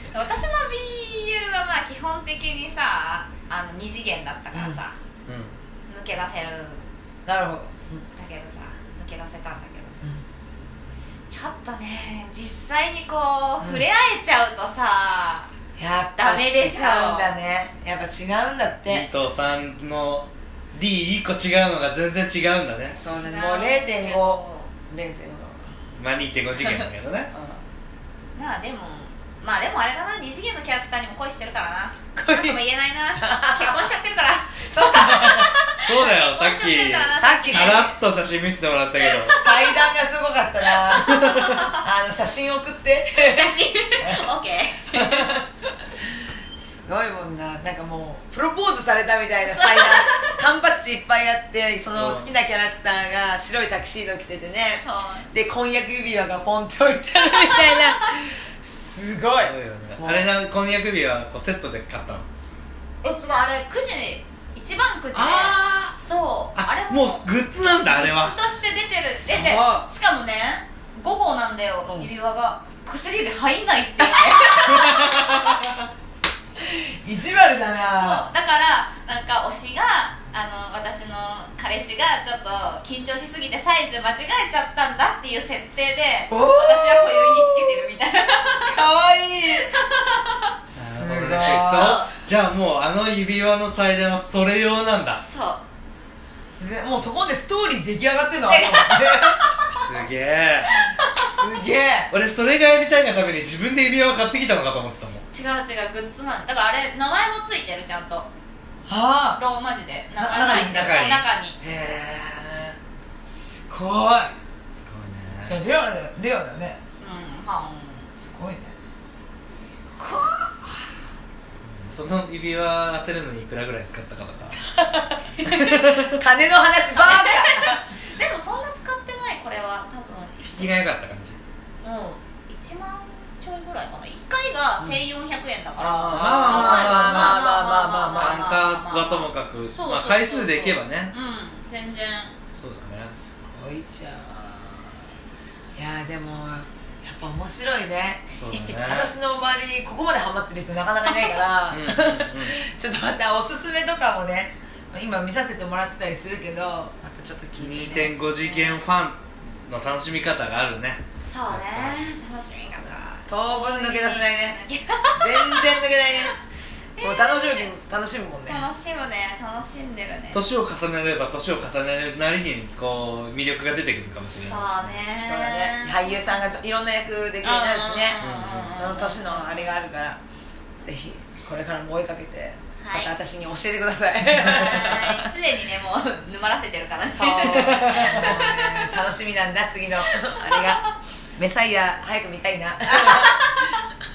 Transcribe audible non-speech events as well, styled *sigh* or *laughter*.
私の BL はまあ基本的にさあの二次元だったからさ、う抜け出せるなるほど、だけどさ抜け出せたんだけどさうちょっとね実際にこう触れ合えちゃうとさ、ん、やっぱダメ違でうんしょだねやっぱ違うんだっん伊て藤さんの D1 個違うのが全然違うんだねそう違だうねもう0.50.5、まあ2.5次元だけど *laughs* ねまあでもまあでもあれだな二次元のキャラクターにも恋してるからな恋なんとも言えないな結婚しちゃってる *laughs* からそうだよさっ結婚しちゃってるきからなさっきさらっと写真見せてもらったけど祭壇がすごかったな *laughs* あの写真送って *laughs* 写真 OK すごいもんななんかもうプロポーズされたみたいな祭 *laughs* 壇缶バッジいっぱいあってその好きなキャラクターが白いタキシード着ててねそうで婚約指輪がポンって置いてあるみたいなすごいそうよねもうあれな婚約指輪はこうセットで買ったのえ違うあれくじ一番くじであそうあれもうグッズなんだあれはグッズとして出てる出てそうしかもね5号なんだようん指輪が薬指入んないって言ってー意地悪だそうなだからなんか推しがあの私の彼氏がちょっと緊張しすぎてサイズ間違えちゃったんだっていう設定で私おーは小指につけてるみたいなかわいいなるほどれてうそうわじゃあもうあの指輪の祭壇はそれ用なんだそうすもうそこでストーリー出来上がってんの出来上すげえすげえ俺それがやりたいがために自分で指輪を買ってきたのかと思ってたもん違う違うグッズなんだからあれ名前もついてるちゃんとはあローマ字で名な前ついてる中そにう中にへえすごいすごじゃあレアだよレアだねうんまあすごいねその指輪当てるのにいくらぐらい使ったかとか金の話ばーかでもそんな使ってないこれは多分引きが良かった感じもう1万ちょいぐらいかな1回が1400円だから、うんあーまあ単価はともかくそうそうそまあう回数でいけばねうん全然そうだねすごいじゃんいやーでもやっぱ面白いねそうだね *laughs* 私の周りにここまでハマってる人なかなかいないから、うんうんうんちょっとまたおすすめとかもね今見させてもらってたりするけどまたちょっと聞いて、ね、 2.5次元ファンの楽しみ方があるねそうね楽しみ方当分抜け出せないね抜け全然抜けないねもう楽しむ分楽しむもんね楽しむね楽しんでるね年を重ねれば年を重ねるなりにこう魅力が出てくるかもしれそうなそうねだね俳優さんがいろんな役できるようになるしねうんうんうんその年のあれがあるからぜひこれからも追いかけてはまいた私に教えてくだ *laughs* さい、はいすでにねもう沼らせてるからねそうもうね *laughs* 楽しみなんだ次のあれがメサイヤ早く見たいないさあ